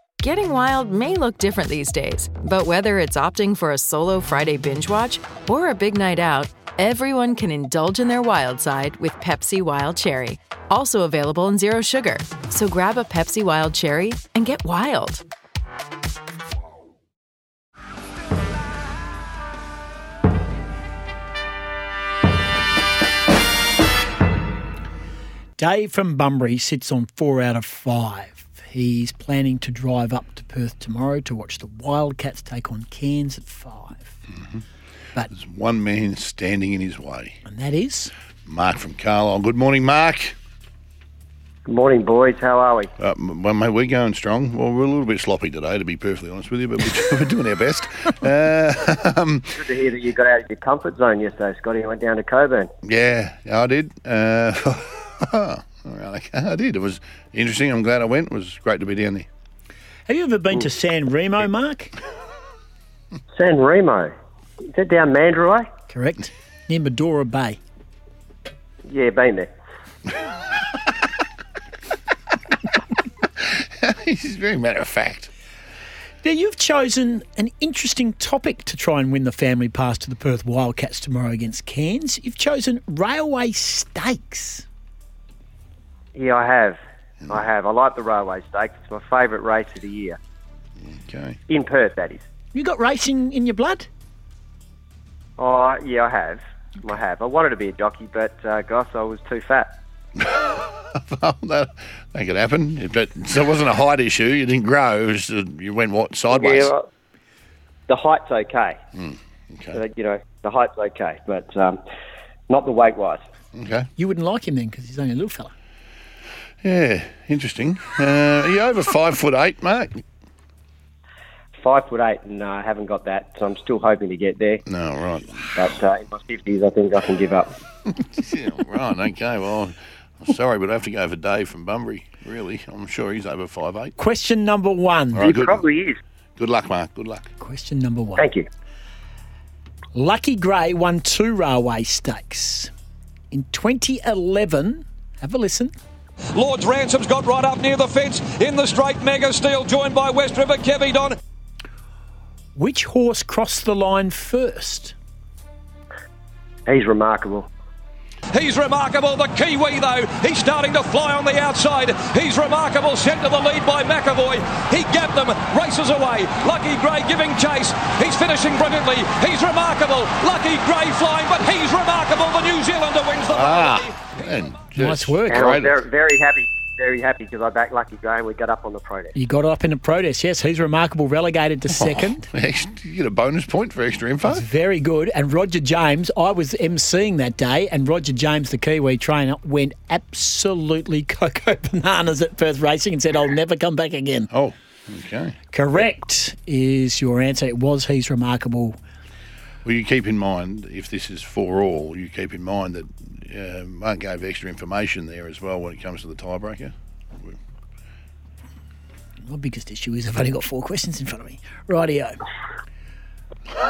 Getting wild may look different these days, but whether it's opting for a solo Friday binge watch or a big night out, everyone can indulge in their wild side with Pepsi Wild Cherry, also available in Zero Sugar. So grab a Pepsi Wild Cherry and get wild. Dave from Bunbury sits on four out of five. He's planning to drive up to Perth tomorrow to watch the Wildcats take on Cairns at 5 But There's one man standing in his way. and that is Mark from Carlisle. Good morning, Mark. Good morning, boys. How are we? Uh, m- well, mate, we're going strong. Well, we're a little bit sloppy today, to be perfectly honest with you, but we're, we're doing our best. Uh, um, Good to hear that you got out of your comfort zone yesterday, Scotty. You went down to Coburn. yeah, I did. Uh, all right, okay, I did. It was interesting. I'm glad I went. It was great to be down there. Have you ever been to San Remo, Mark? San Remo. Is that down Mandurah? way? Correct. Near Medora Bay. Yeah, been there. He's very matter of fact. Now, you've chosen an interesting topic to try and win the family pass to the Perth Wildcats tomorrow against Cairns. You've chosen railway stakes. Yeah, I have. I have. I like the railway stakes. It's my favourite race of the year. Okay. In Perth, that is. You got racing in your blood? Oh, yeah, I have. I have. I wanted to be a jockey, but uh, gosh, I was too fat. Well, that, that could happen. But so it wasn't a height issue. You didn't grow. It was, uh, you went what sideways. Yeah, well, the height's okay. okay. Uh, you know, the height's okay, but um, not the weight wise. Okay. You wouldn't like him then because he's only a little fella. Yeah. Interesting. Uh, are you over five foot eight, Mark? Five foot eight, and uh, I haven't got that, so I'm still hoping to get there. No, right. But uh, in my fifties, I think I can give up. Yeah, right, okay. Well, I'm sorry, but I have to go for Dave from Bunbury, really. I'm sure he's over five eight. Question number one. All right, It good, probably is. good luck, Mark. Good luck. Question number one. Thank you. Lucky Grey won two railway stakes. In 2011, have a listen. Lords Ransom's got right up near the fence in the straight. Mega Steel joined by West River Kevidon. Which horse crossed the line first? He's remarkable. He's remarkable. The Kiwi though, he's starting to fly on the outside. He's remarkable. Sent to the lead by McAvoy. He gapped them. Races away. Lucky Gray giving chase. He's finishing brilliantly. He's remarkable. Lucky Gray flying, but he's remarkable. The New Zealander wins the. Ah, man, Nice just work. And great. I'm very, very happy, very happy because I backed Lucky Graham. We got up on the protest. You got up in a protest. Yes, he's remarkable, relegated to second. You get a bonus point for extra info. Very good. And Roger James, I was emceeing that day, and Roger James, the Kiwi trainer, went absolutely cocoa bananas at Perth Racing and said, I'll never come back again. Oh, okay. Correct is your answer. It was he's remarkable. Well, you keep in mind, if this is for all, you keep in mind that uh, Mark gave extra information there as well when it comes to the tiebreaker. My biggest issue is I've only got four questions in front of me. Rightio.